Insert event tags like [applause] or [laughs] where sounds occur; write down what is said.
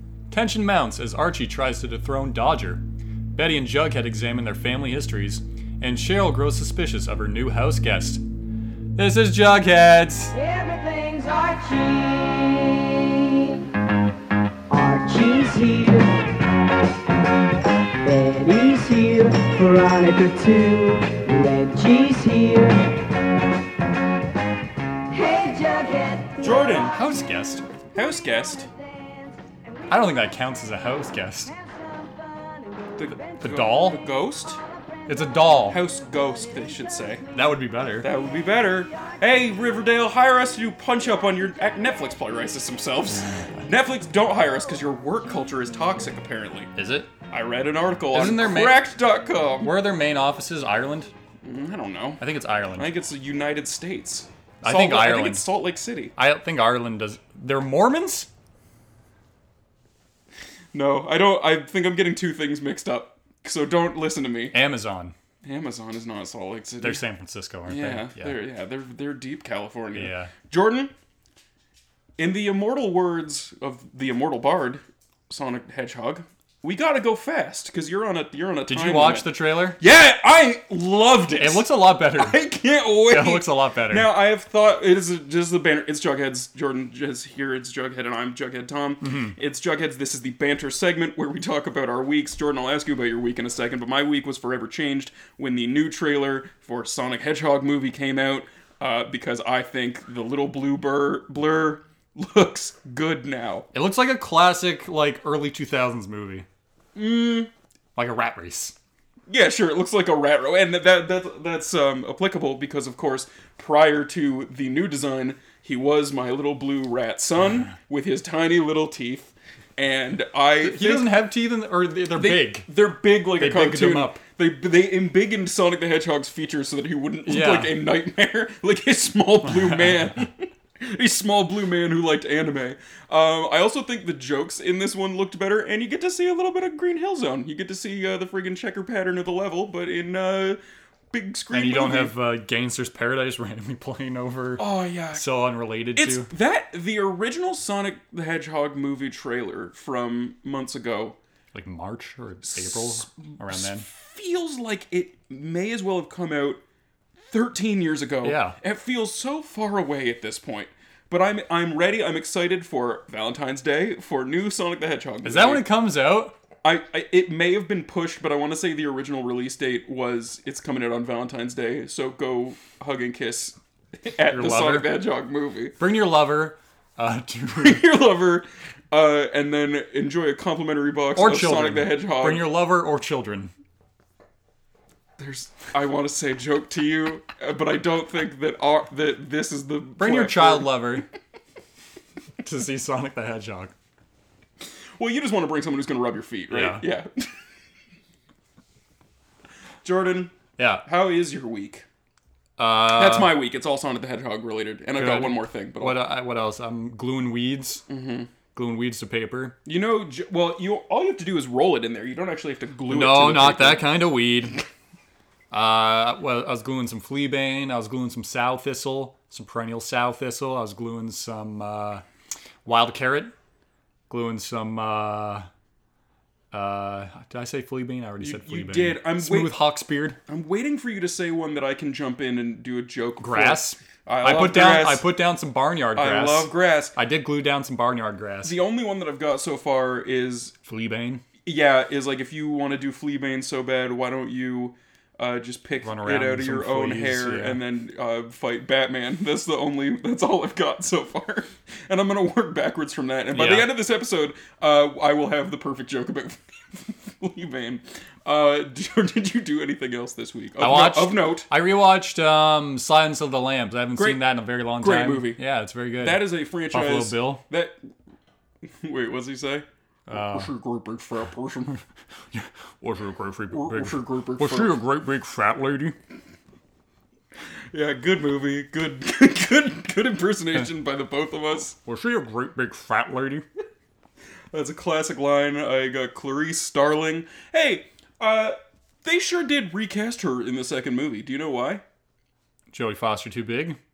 Tension mounts as Archie tries to dethrone Dodger. Betty and Jughead examine their family histories, and Cheryl grows suspicious of her new house guest. This is Jughead! Everything's Archie. Archie's here. Betty's here. Veronica too. Reggie's here. Hey, Jughead. Jordan, House guest? house guest. I don't think that counts as a house guest. The, The doll? The ghost? It's a doll. House ghost, they should say. That would be better. That would be better. Hey, Riverdale, hire us to do punch up on your. at- Netflix probably writes this [laughs] themselves. Netflix, don't hire us because your work culture is toxic, apparently. Is it? I read an article Isn't there on ma- cracked.com. Where are their main offices? Ireland? Mm, I don't know. I think it's I Ireland. think it's the United States. I think Salt- I Ireland. think it's Salt Lake City. I think Ireland does. They're Mormons? No, I don't. I think I'm getting two things mixed up. So don't listen to me. Amazon. Amazon is not Salt Lake City. They're San Francisco, aren't Yeah, they? they're yeah, they're they're deep California. Yeah. Jordan, in the immortal words of the immortal bard, Sonic the Hedgehog, we gotta go fast because you're on a you're on a. Did you watch the trailer? Yeah, I loved it. It looks a lot [laughs] better. [laughs] I can't wait. It looks a lot better. Now I have thought it is just the banner. It's Jughead's Jordan is here. It's Jughead and I'm Jughead Tom. It's Jughead's. This is the banter segment where we talk about our weeks. Jordan, I'll ask you about your week in a second, but my week was forever changed when the new trailer for Sonic Hedgehog movie came out uh, because I think the little blue blur blur [laughs] looks good now. It looks like a classic, like early two thousands movie. Mm. Like a rat race. Yeah, sure. It looks like a rat row, and that, that, that that's um, applicable because, of course, prior to the new design, he was my little blue rat son with his tiny little teeth, and I He doesn't have teeth, in, or they- they're big. They're big like a They bigged him cartoon. up. They they embiggened Sonic the Hedgehog's features so that he wouldn't look Yeah. like a nightmare, [laughs] like a [laughs] small blue man. [laughs] A small blue man who liked anime. Um, I also think the jokes in this one looked better, and you get to see a little bit of Green Hill Zone. You get to see uh, the friggin' checker pattern of the level, but in uh, big screen. And you don't movie. have uh, Gangster's Paradise [laughs] randomly playing over. Oh yeah, So unrelated it's to. that the original Sonic the Hedgehog movie trailer from months ago Like March or April, around then. feels like it may as well have come out 13 years ago. Yeah. It feels so far away at this point. But I'm I'm ready. I'm excited for Valentine's Day for new Sonic the Hedgehog. Is that when it comes out? I, I it may have been pushed, but I want to say the original release date was it's coming out on Valentine's Day. So go hug and kiss [laughs] at the lover? Sonic the Hedgehog movie. [laughs] Bring your lover uh, [laughs] to. Your lover, uh, and then enjoy a complimentary box Or of children. Sonic the Hedgehog. Bring your lover or children. There's, I want to say joke to you, uh, but I don't think that our, that this is the Bring your child lover [laughs] to see Sonic the Hedgehog. Well, you just want to bring someone who's going to rub your feet, right? Yeah. yeah. [laughs] Jordan, Yeah. how is your week? Uh, That's my week. It's all Sonic the Hedgehog related, and I've got good. one more thing. But I'll- What, uh, what else? I'm gluing weeds. Mm-hmm. Gluing weeds to paper. you know, J- well, you all you have to do is roll it in there. You don't actually have to glue it. No, to the not that paper. kind of [laughs] weed. Uh, well, I was gluing some fleabane. I was gluing some sow thistle, some perennial sow thistle. I was gluing some uh, wild carrot. Gluing some. Uh, uh, did I say fleabane? I already said you fleabane. did. I'm smooth wait- hawksbeard I'm waiting for you to say one that I can jump in and do a joke. for. grass. I, love put down. I grass. put down some barnyard I grass. love grass. I did glue down some barnyard grass. The only one that I've got so far is Fleabane. yeah is like if you want to do fleabane so bad why don't you uh, just pick it Run out around of with your some own fleas, hair yeah. and then uh, fight batman [laughs] that's the only that's all i've got so far and i'm gonna work backwards from that and by the Yeah. end of this episode uh, i will have the perfect joke about [laughs] fleabane uh, did [laughs] did you do anything else this week of, I watched. no, of note I rewatched um, Silence of the Lambs. I haven't Great- seen that in a very long great time. movie. Yeah, it's very good. that is a franchise Buffalo Bill. Uh, that [laughs] wait what's he say What's your great big fat person? Was she a great big, What's your great big was she fat- a great big fat lady? Yeah, good movie. Good, [laughs] good, good impersonation by the both of us. Was she a great big fat [laughs] lady? That's a classic line. I got Clarice Starling. Hey, uh, they sure did recast her in the second movie. Do you know why? Joey Foster too big?